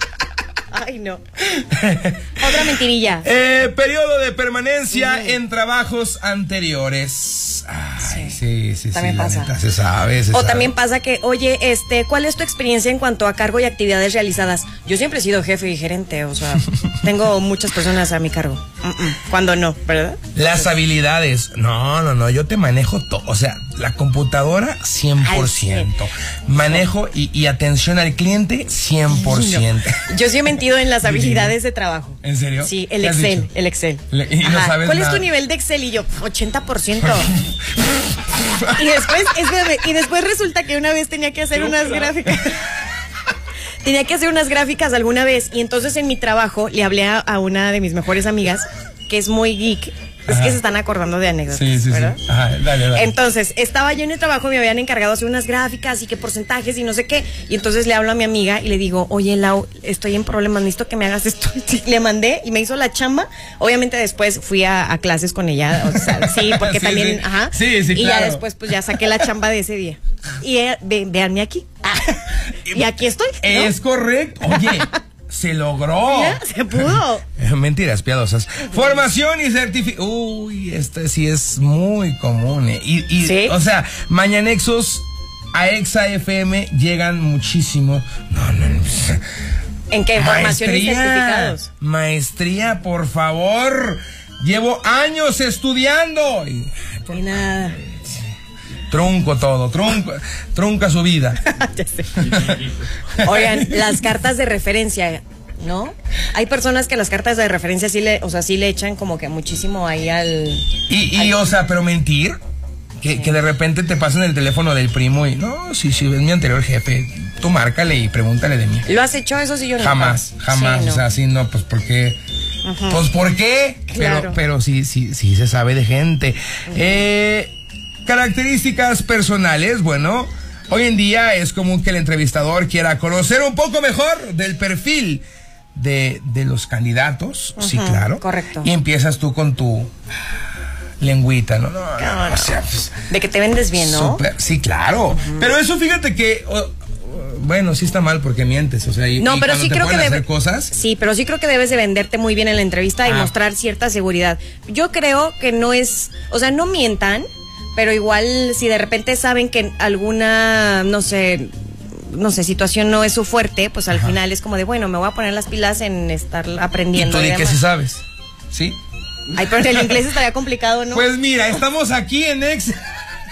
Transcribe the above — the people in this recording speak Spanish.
Ay, no. Otra mentirilla. Eh, periodo de permanencia en trabajos anteriores. Ay, sí, sí, sí. También la pasa. neta, se sabe, se O sabe. también pasa que, oye, este, ¿cuál es tu experiencia en cuanto a cargo y actividades realizadas? Yo siempre he sido jefe y gerente, o sea, tengo muchas personas a mi cargo. Mm, mm, Cuando no, ¿verdad? Las habilidades. No, no, no. Yo te manejo todo. O sea, la computadora 100%. Manejo y, y atención al cliente 100%. Yo sí he mentido en las habilidades de trabajo. ¿En serio? Sí, el ¿Qué has Excel, dicho? el Excel. Le- y no Ajá. sabes ¿Cuál nada. es tu nivel de Excel? Y yo, 80%. y después, espérame, y después resulta que una vez tenía que hacer unas gráficas. tenía que hacer unas gráficas alguna vez. Y entonces en mi trabajo le hablé a, a una de mis mejores amigas, que es muy geek. Es Ajá. que se están acordando de anécdotas. Sí, sí, sí. ¿verdad? Ajá, dale, dale. Entonces, estaba yo en el trabajo, me habían encargado hacer unas gráficas y qué porcentajes y no sé qué. Y entonces le hablo a mi amiga y le digo, oye, Lau, estoy en problemas, necesito que me hagas esto. Sí, le mandé y me hizo la chamba. Obviamente después fui a, a clases con ella, o sea, sí, porque Sí, también, sí. ajá. Sí, sí, Y claro. ya después, pues ya saqué la chamba de ese día. Y eh, ve- véanme aquí. Ah, y aquí estoy. ¿no? Es correcto. Oye, se logró. Mira, Se pudo. Eh, Mentiras piadosas. Formación y certificación. Uy, este sí es muy común. eh. Y, y, ¿Sí? O sea, Mañanexos a Exa FM llegan muchísimo. No, no, no. ¿En qué? Formación y certificados. Maestría, por favor. Llevo años estudiando. Y- Y nada. Trunco todo, trunco, trunca su vida. Ya sé. Oigan, las cartas de referencia, ¿no? Hay personas que las cartas de referencia sí le, o sea, sí le echan como que muchísimo ahí al. Y, y o sea, pero mentir. Que, que de repente te pasen el teléfono del primo y no, sí, sí, es mi anterior jefe. Tú márcale y pregúntale de mí. ¿Lo has hecho eso sí yo no? Jamás, jamás. Sí, no. O sea, sí, no, pues porque. Pues ¿por qué? Claro. Pero, pero sí, sí, sí se sabe de gente. Eh, características personales, bueno. Hoy en día es común que el entrevistador quiera conocer un poco mejor del perfil de, de los candidatos. Sí, Ujú, claro. correcto. Y empiezas tú con tu lengüita, ¿no? No, no, No, o no. sea, pues, De que te vendes bien, ¿no? Súper, sí, claro. Pero eso fíjate que o- o- bueno, sí está mal porque mientes, o sea, y, No, y pero cuando sí te creo que ponen a hacer debe- cosas. Sí, pero sí creo que debes de venderte muy bien en la entrevista y Ah. mostrar cierta seguridad. Yo creo que no es, o sea, no mientan, pero igual si de repente saben que alguna, no sé, no sé, situación no es su fuerte, pues al final es como de, bueno, me voy a poner las pilas en estar Y tú aprendiendo. y di que demás. sí sabes. ¿Sí? Ay, pero el inglés estaría complicado, ¿no? Pues mira, estamos aquí en Ex.